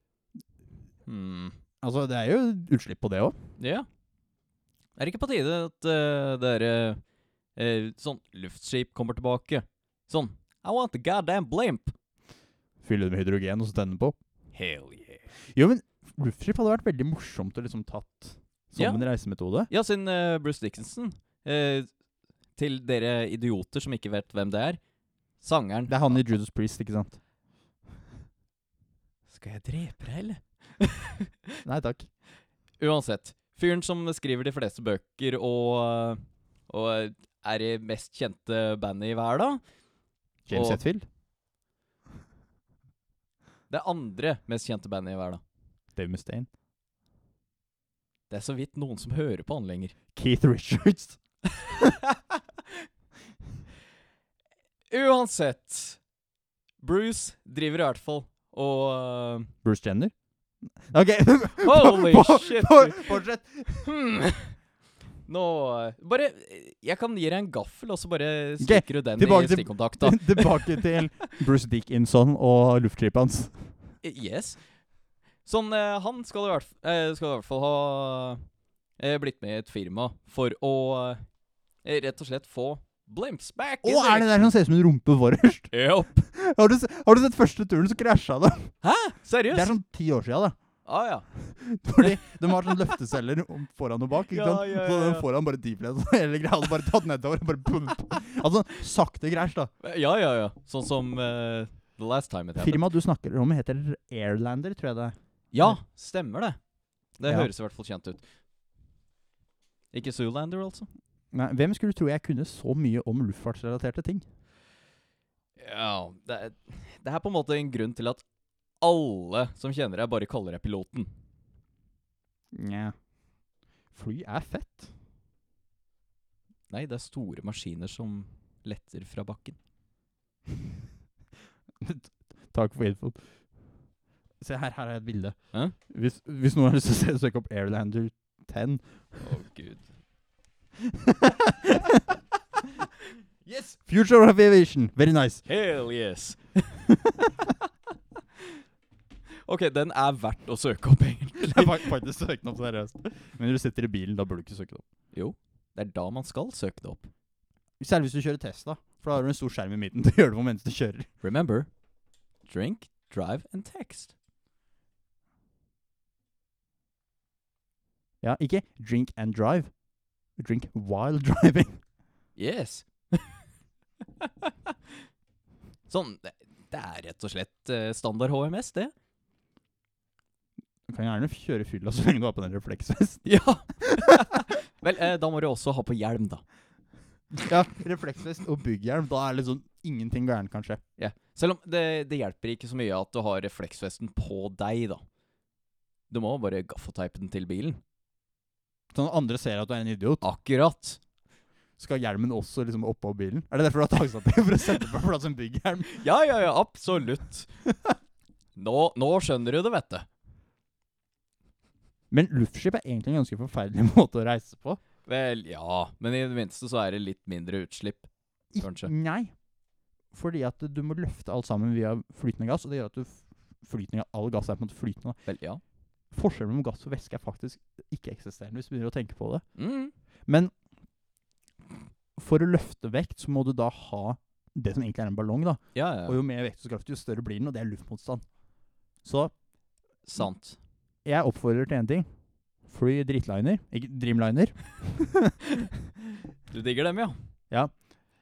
Hmm. Altså, det er jo utslipp på det òg. Ja. Er det ikke på tide at uh, dere eh, Sånn luftskip kommer tilbake? Sånn I want the goddamn blimp! Fylle det med hydrogen og så tenne på. Hell yeah. Jo, men luftskip hadde vært veldig morsomt å liksom tatt som Ja. en reisemetode. Ja, siden eh, Bruce Dickinson eh, Til dere idioter som ikke vet hvem det er Sangeren Det er han i Judas Priest, ikke sant? Skal jeg drepe deg, eller? Nei takk. Uansett. Fyren som skriver de fleste bøker og, eh, og er i mest kjente bandet i verden. James Og- Hetfield? Det andre mest kjente bandet i verden. Dave Mustaine? Det er så vidt noen som hører på han lenger. Keith Richards? Uansett. Bruce driver i hvert fall og eh, Bruce Jenner? Ok Holy shit, for- du. Fortsett. hmm. Nå eh, Bare eh, Jeg kan gi deg en gaffel, og så bare Ok, stikker du den tilbake i til- stikkontakt, da. Tilbake til Bruce Dickinson og luftskipet hans. Eh, Yes. Sånn, eh, han skal i hvert, f- eh, skal i hvert fall ha eh, blitt med i et firma for å eh, rett og slett få blimps back Å, er det der som ser ut som en rumpe forrest? Jopp. Har du, se- har du sett første turen, så krasja det. Det Seriøst? er sånn ti år sia, da. Ah, ja. Fordi de har sånn løfteceller om- foran og bak. Ikke Ja, sant? ja, ja, Så den ja. foran bare deeplet, og hele greia hadde bare tatt nedover. Bare bump. Altså sakte krasj, da. Ja, ja, ja. Sånn som eh, The Last Time It Happened. Firmaet du snakker om, heter Airlander, tror jeg det er. Ja, stemmer det. Det Ja. høres i hvert fall kjent ut. Ikke Zoolander, altså? Nei, hvem skulle tro jeg kunne så mye om luftfartsrelaterte ting? Ja, det er, det er på en måte en grunn til at alle som kjenner deg, bare kaller deg piloten. Nja Fly er fett. Nei, det er store maskiner som letter fra bakken. Takk for infoen. Se her, her har jeg et bilde. Hæ? Hvis, hvis noen har lyst til å se, søk opp Airlander 10. Å, gud. yes! Future of Aviation. Very nice. Hell yes! ok, den er verdt å søke opp, egentlig. Jeg har faktisk søkt den opp seriøst. Men når du sitter i bilen, da burde du ikke søke den opp. Jo, det er da man skal søke det opp. Særlig hvis du kjører Tesla, for da har du en stor skjerm i midten. Det gjør du på mens du kjører. Remember, drink, drive and text. Ja, ikke drink and drive. Drink while driving. Yes. sånn, det, det er rett og slett eh, standard HMS, det. Du kan gjerne kjøre fylla så lenge du har på den refleksvesten. Ja. Vel, eh, da må du også ha på hjelm, da. Ja, refleksvest og bygghjelm. Da er liksom ingenting gærent kan skje. Ja. Selv om det, det hjelper ikke så mye at du har refleksvesten på deg, da. Du må bare gaffateipe den til bilen. Sånn at andre ser at du er en idiot, Akkurat. skal hjelmen også liksom oppå bilen. Er det derfor du har takstativ for å sette på plass en bygghjelm? Ja, ja, ja, absolutt. Nå, nå skjønner du det, vet du. Men luftskip er egentlig en ganske forferdelig måte å reise på. Vel, ja. Men i det minste så er det litt mindre utslipp. I- Kanskje. Nei. Fordi at du må løfte alt sammen via flytende gass, og det gjør at du f- flytende, all gass er på en måte flytende. da. Vel, ja. Forskjellen mellom gass og væske er faktisk ikke-eksisterende, hvis du begynner å tenke på det. Mm. Men for å løfte vekt, så må du da ha det som egentlig er en ballong. da. Ja, ja. Og jo mer vektkraft, jo større blir den, og det er luftmotstand. Så Sant. jeg oppfordrer til én ting. Fly drittliner, ikke dreamliner. Du digger dem, ja?